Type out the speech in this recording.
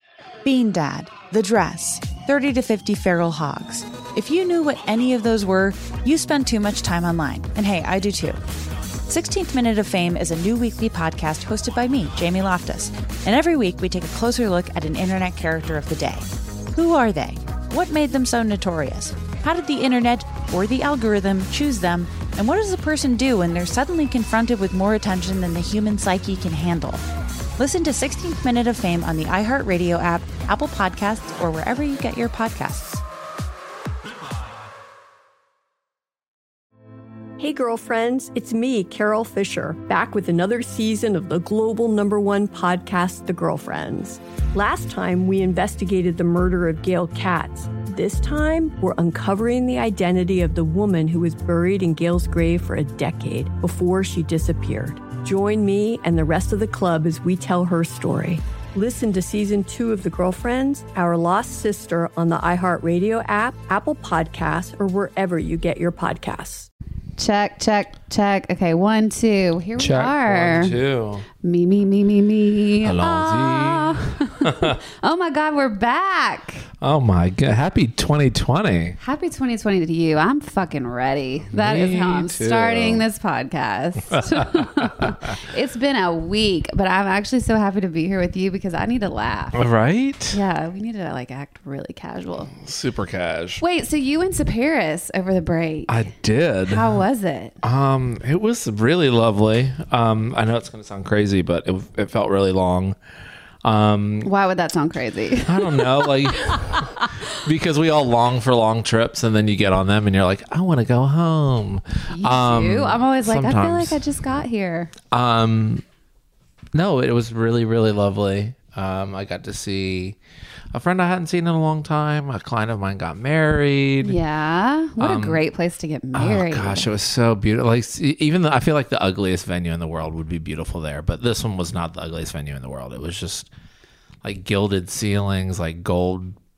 Bean Dad, The Dress, 30 to 50 Feral Hogs. If you knew what any of those were, you spend too much time online. And hey, I do too. 16th Minute of Fame is a new weekly podcast hosted by me, Jamie Loftus. And every week we take a closer look at an internet character of the day. Who are they? What made them so notorious? How did the internet or the algorithm choose them? And what does a person do when they're suddenly confronted with more attention than the human psyche can handle? Listen to 16th Minute of Fame on the iHeartRadio app, Apple Podcasts, or wherever you get your podcasts. Hey, girlfriends, it's me, Carol Fisher, back with another season of the global number one podcast, The Girlfriends. Last time, we investigated the murder of Gail Katz. This time, we're uncovering the identity of the woman who was buried in Gail's grave for a decade before she disappeared. Join me and the rest of the club as we tell her story. Listen to season two of The Girlfriends, Our Lost Sister on the iHeartRadio app, Apple Podcasts, or wherever you get your podcasts. Check, check, check. Okay, one, two. Here we Check. are. One, two. Me, me, me, me, me. Allons-y. Ah. oh my God, we're back. Oh my god! Happy 2020. Happy 2020 to you. I'm fucking ready. That is Me how I'm too. starting this podcast. it's been a week, but I'm actually so happy to be here with you because I need to laugh. Right? Yeah, we need to like act really casual. Super cash. Wait, so you went to Paris over the break. I did. How was it? Um, it was really lovely. Um, I know it's gonna sound crazy, but it, it felt really long. Um, Why would that sound crazy? I don't know, like because we all long for long trips, and then you get on them, and you're like, I want to go home. You Um, do? I'm always like, I feel like I just got here. Um, no, it was really, really lovely. Um, I got to see a friend I hadn't seen in a long time. A client of mine got married. Yeah. What a great place to get married. Um, Oh gosh, it was so beautiful. Like even the, I feel like the ugliest venue in the world would be beautiful there, but this one was not the ugliest venue in the world. It was just like gilded ceilings, like gold